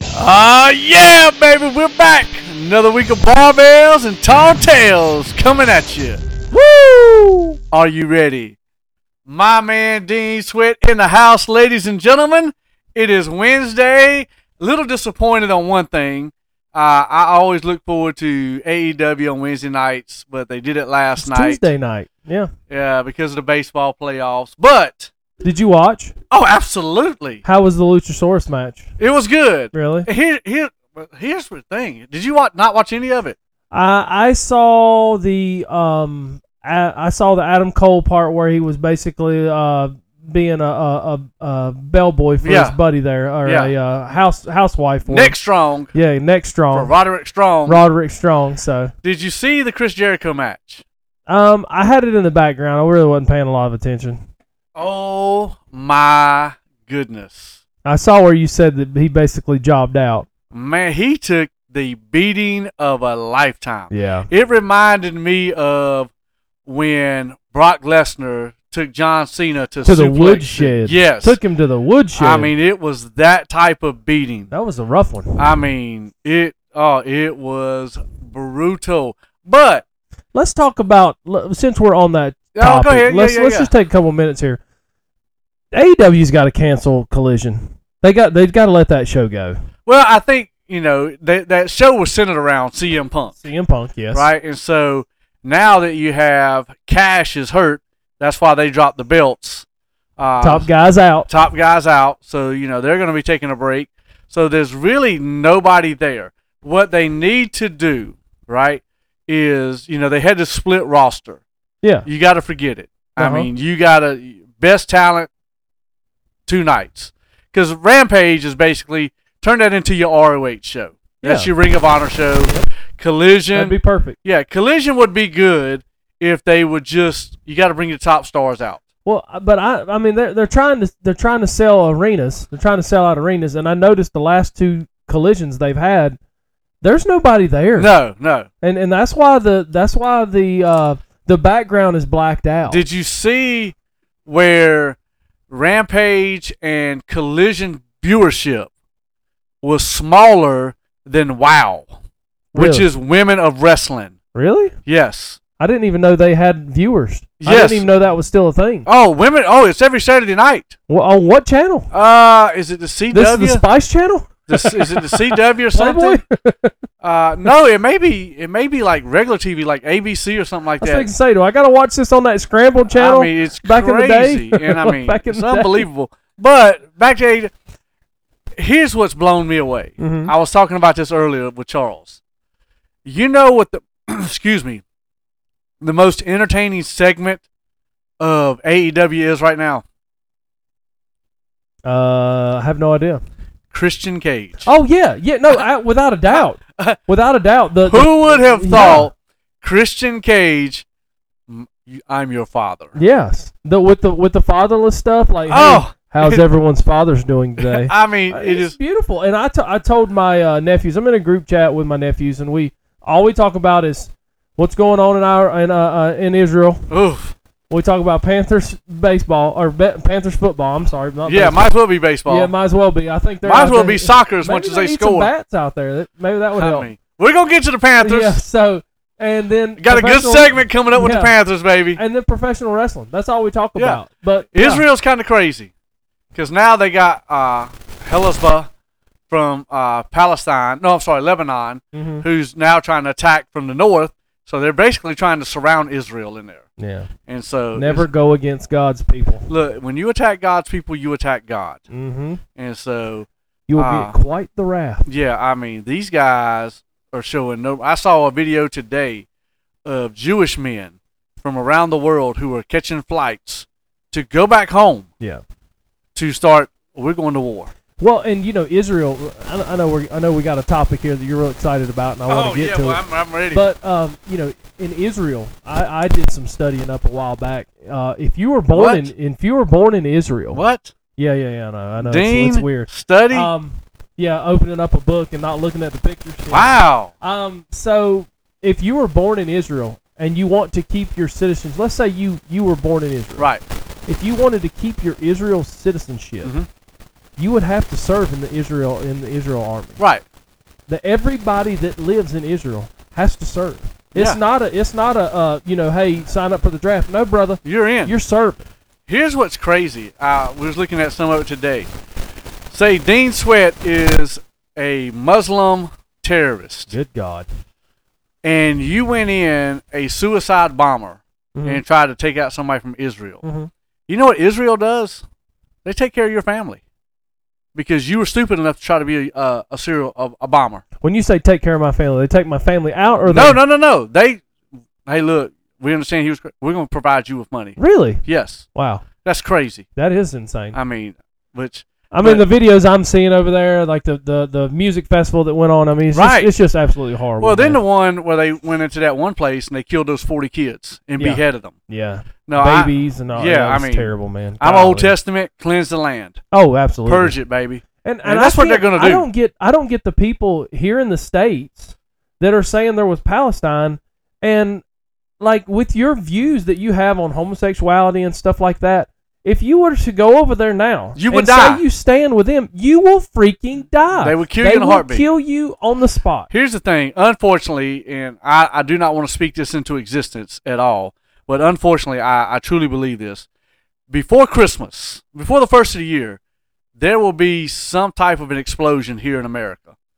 Ah, yeah, baby, we're back. Another week of barbells and tall tales coming at you. Woo! Are you ready? My man Dean Sweat in the house, ladies and gentlemen. It is Wednesday. A little disappointed on one thing. Uh, I always look forward to AEW on Wednesday nights, but they did it last It's night. Tuesday night. Yeah. Yeah, because of the baseball playoffs. But Did you watch? oh, absolutely, How was the Luchasaurus match? it was good. Really? Here, here, but here's the thing. Did you watch, not watch any of it? I I saw the um I, I saw the Adam Cole part where he was basically uh being a a, a, a bellboy for Yeah. his buddy there or Yeah. a uh, house housewife. For him. Nick Strong Yeah, next for strong. Roderick Strong. Roderick Strong. So. Did you see the Chris Jericho match? Um, I had it in the background. I really wasn't paying a lot of attention. Oh my goodness, I saw where you said that he basically jobbed out. man! He took the beating of a lifetime. Yeah. It reminded me of when Brock Lesnar took John Cena to, To the suplex him. woodshed. Yes, Took him to the woodshed. I mean it was that type of beating. that was a rough one. I mean, it oh, it was brutal. But Let's talk about l- since we're on that Oh, go topic. ahead. Yeah, Let's yeah, let's yeah. just take a couple minutes here. AEW's got to cancel Collision. They got they've got to let that show go. well, I think you know that that show was centered around CM Punk, CM Punk, yes, right? And so now that you have Cash is hurt, that's why they dropped the belts. Uh, Top guys out. top guys out, so you know they're going to be taking a break. So there's really nobody there. What they need to do, right, is you know they had to split roster. Yeah, you got to forget it. Uh-huh. I mean, you got to best talent two nights because Rampage is basically turn that into your ROH show. That's Yeah. your Ring of Honor show. Collision, that'd be perfect. yeah, Collision would be good if they would just you got to bring your top stars out. Well, I- but I I mean they're they're trying to they're trying to sell arenas. They're trying to sell out arenas, and I noticed the last two collisions they've had. There's nobody there, No, no. and and that's why the that's why the uh, the background is blacked out. Did you see where Rampage and Collision viewership was smaller than WOW, which Really? is Women of Wrestling? really? Yes. I didn't even know they had viewers. I Yes. didn't even know that was still a thing. Oh, women! Oh, it's every Saturday night. Well, on what channel? Uh, is it the CW? This is the Oh, Spice Channel? The- is it the CW or something? Playboy? Uh, no, it may be. It may be like regular TV, like ABC or something like I was that. thinking, say, do I got to watch this on that scrambled channel? I mean, it's back in the day? crazy, and I mean, Back in it's the day. unbelievable. But back to here's what's blown me away. Mhm. I was talking about this earlier with Charles. You know what the excuse me, the most entertaining segment of AEW is right now? uh, I have no idea. Christian Cage. Oh yeah, yeah, no, I, without a doubt, without a douut. The, the- Who would have Yeah. thought Christian Cage? m- you- I'm your father. yes, the with the with the fatherless stuff. Like, hey, Oh! how's everyone's fathers doing today? I mean, Uh, it it's is. beautiful. And I, t- I told my uh, nephews, I'm in a group chat with my nephews, and we all we talk about is what's going on in our in, uh, uh, in Israel. Oof. We talk about Panthers baseball or be- Panthers football. I'm sorry, not Yeah, baseball. might as well be baseball. yeah, might as well be. I think they're might as I well think- be soccer as maybe much as they need some score. bats out there. That- Maybe that would I help. mean, we're gonna get to the Panthers. Yeah. So and then Got a good professional- segment coming up with the Yeah. Panthers, baby. and then professional wrestling. That's all we talk Yeah. about. But yeah. Israel's kind of crazy because now they got uh, Helizba from uh, Palestine. No, I'm sorry, Lebanon, Mhm. who's now trying to attack from the north. So they're basically trying to surround Israel in there. yeah, And so it's- never go against God's people. look, when you attack God's people, you attack God. Mm-hmm. And so, You will Ah. get quite the wrath. yeah, I mean, these guys are showing no. I saw a video today of Jewish men from around the world who are catching flights to go back home Yeah. to start. We're going to war. Well, and you know Israel. I, I know we I know we got a topic here that you're real excited about, and I want to get to it. Oh, I'm, I'm ready. But um, you know, in Israel, I, I did some studying up a while back. Uh, if you were What? born in if you were born in Israel, what? Yeah, yeah, yeah. I know. I know. It's- Dean, it's, weird. study. Um, yeah, opening up a book and not looking at the pictures. wow. Um, so if you were born in Israel and you want to keep your citizens, let's say you you were born in Israel. Right. If you wanted to keep your Israel citizenship, Mhm. you would have to serve in the Israel in the Israel army. Right. That everybody that lives in Israel has to serve. It's Yeah. not a it's not a uh, you know hey sign up for the draft. No brother, You're in. you're serving. Here's what's crazy. Uh, we was looking at some of it today. Say Dean Sweat is a Muslim terrorist, Good God. and you went in a suicide bomber Mhm. and tried to take out somebody from Israel. Mhm. You know what Israel does? They take care of your family because you were stupid enough to try to be a, a, a serial a, a bomber. When you say take care of my family, they take my family out or No, they, no, no, no. They, hey, look, we understand he was. cra- We're going to provide you with money. Really? Yes, Wow, that's crazy. that is insane. I mean, which I mean, the But- videos I'm seeing over there, like the, the, the music festival that went on. I mean, it's, Right. just, it's just absolutely horrible. Well, then the man. one where they went into that one place and they killed those forty kids and Yeah. beheaded them. yeah, No, babies and all. yeah, Yeah, I it's mean, terrible, man. I, I'm Old Golly. Testament. Cleanse the land. Oh, absolutely. Purge it, baby. And, And I that's what they're can't- gonna I do. don't get. I don't get the people here in the states that are saying there was Palestine, and like with your views that you have on homosexuality and stuff like that. If you were to go over there now, You would and say die. you stand with them, you will freaking die. They would kill you in a will heartbeat. Kill you on the spot. Here's the thing. Unfortunately, and I, I do not want to speak this into existence at all, but unfortunately, I, I truly believe this. Before Christmas, before the first of the year, there will be some type of an explosion here in America.